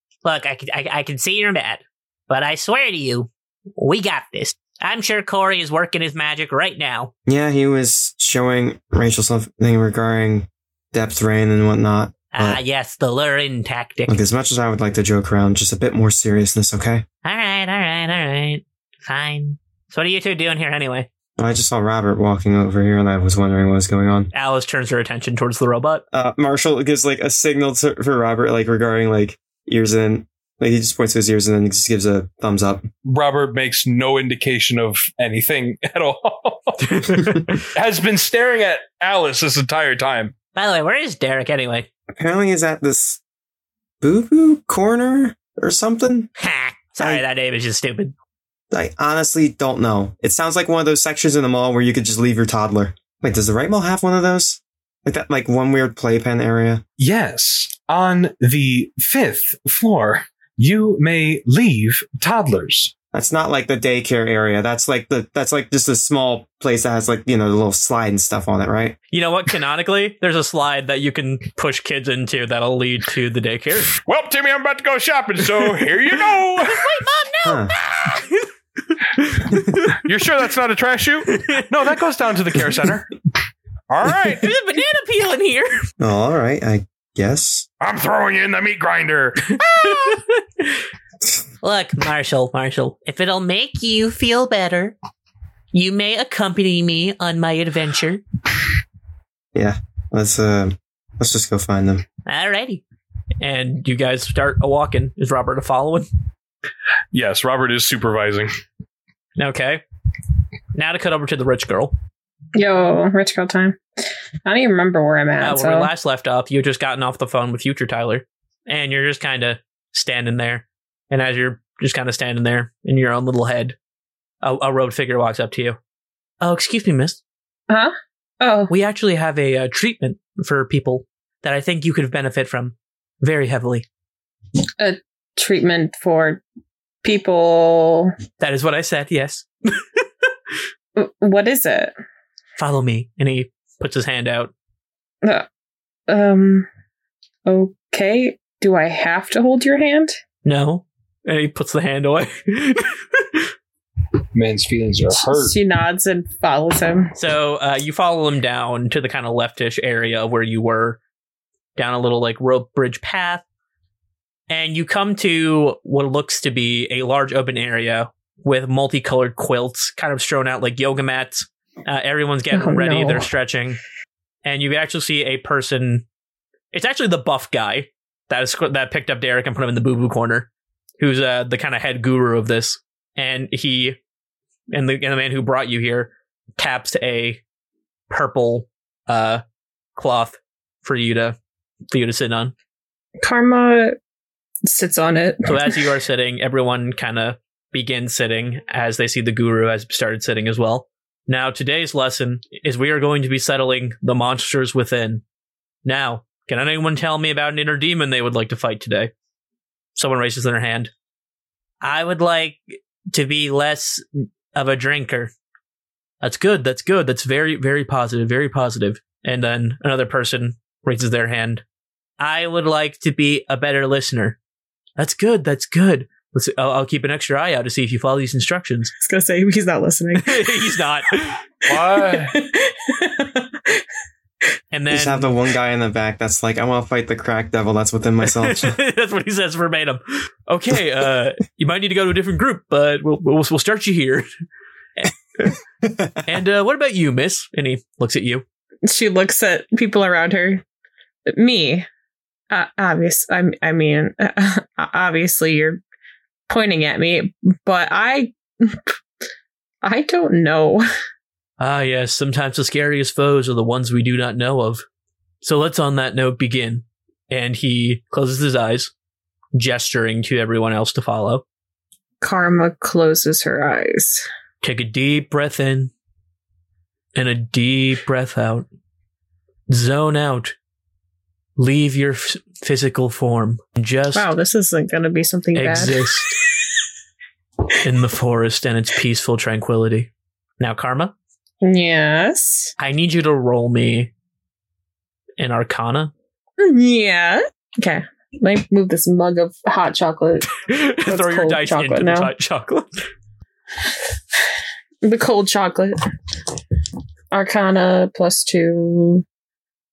Look, I can, I, I can see you're mad, but I swear to you, we got this. I'm sure Corey is working his magic right now. Yeah, he was showing Rachel something regarding depth rain and whatnot. Ah, Right. yes, the luring tactic. Look, as much as I would like to joke around, just a bit more seriousness, okay? All right, all right, all right. Fine. So, what are you two doing here anyway? I just saw Robert walking over here, and I was wondering what was going on. Alice turns her attention towards the robot. Uh, Marshall gives like a signal to, for Robert, like regarding like ears in. Like he just points to his ears and then just gives a thumbs up. Robert makes no indication of anything at all. Has been staring at Alice this entire time. By the way, where is Derek anyway? apparently he's at this boo boo corner or something. Ha! Sorry, I- that name is just stupid. I honestly don't know. It sounds like one of those sections in the mall where you could just leave your toddler. Wait, does the right mall have one of those? Like that, like one weird playpen area. Yes, on the fifth floor, you may leave toddlers. That's not like the daycare area. That's like the that's like just a small place that has like you know the little slide and stuff on it, right? You know what? Canonically, there's a slide that you can push kids into that'll lead to the daycare. Well, Timmy, I'm about to go shopping, so here you go. Huh. Ah! You're sure that's not a trash chute? No, that goes down to the care center. All right, There's a banana peel in here. Oh, all right, I guess. I'm throwing in the meat grinder. Look, Marshall, Marshall, if it'll make you feel better, you may accompany me on my adventure. Let's uh, let's just go find them. Alrighty. and you guys start a walking. Is Robert a following? Yes, Robert is supervising. Okay. Now to cut over to the rich girl. Yo, rich girl time. I don't even remember where I'm at. Uh, when so. we last left off, you had just gotten off the phone with future Tyler, and you're just kind of standing there. And as you're just kind of standing there in your own little head, a, a road figure walks up to you. Oh, excuse me, miss. huh? Oh, We actually have a uh, treatment for people that I think you could benefit from very heavily. treatment for people. That is what I said. Yes. Wh- What is it? Follow me. And he puts his hand out. Um. Okay. Do I have to hold your hand? No. And he puts the hand away. Man's feelings are hurt. She nods and follows him. So uh, you follow him down to the kind of leftish area of where you were, down a little like rope bridge path, and you come to what looks to be a large open area with multicolored quilts, kind of strewn out like yoga mats. Uh, everyone's getting Oh, ready; no. they're stretching, and you actually see a person. It's actually the buff guy that is that picked up Derek and put him in the boo boo corner, who's uh, the kind of head guru of this, and he and the and the man who brought you here taps a purple uh cloth for you to for you to sit on. Karma sits on it. So as you are sitting, everyone kind of begins sitting as they see the guru has started sitting as well. Now today's lesson is we are going to be settling the monsters within. Now, can anyone tell me about an inner demon they would like to fight today? Someone raises their hand. I would like to be less of a drinker. That's good. That's good. That's very, very positive. Very positive. And then another person raises their hand. I would like to be a better listener. That's good. That's good. Let's, I'll, I'll keep an extra eye out to see if you follow these instructions. I was gonna say he's not listening. He's not. Why? And Just have then the one guy in the back that's like, I want to fight the crack devil that's within myself. that's what he says verbatim. Okay, uh, you might need to go to a different group, but we'll we'll, we'll start you here. And uh, what about you, Miss? And he looks at you. she looks at people around her. Me, uh, obvious. I, I mean, obviously you're pointing at me, but I, I don't know. Ah, yes. Sometimes the scariest foes are the ones we do not know of. So let's, on that note, begin. And he closes his eyes, gesturing to everyone else to follow. Karma closes her eyes. Take a deep breath in and a deep breath out. Zone out. Leave your f- physical form. Just Wow, this isn't going to be something bad. exist in the forest and its peaceful tranquility. Now, Karma, Yes. I need you to roll me an arcana. Yeah. Okay. Let me move this mug of hot chocolate. Throw your cold dice chocolate into now. the hot chocolate. The cold chocolate. Arcana plus two.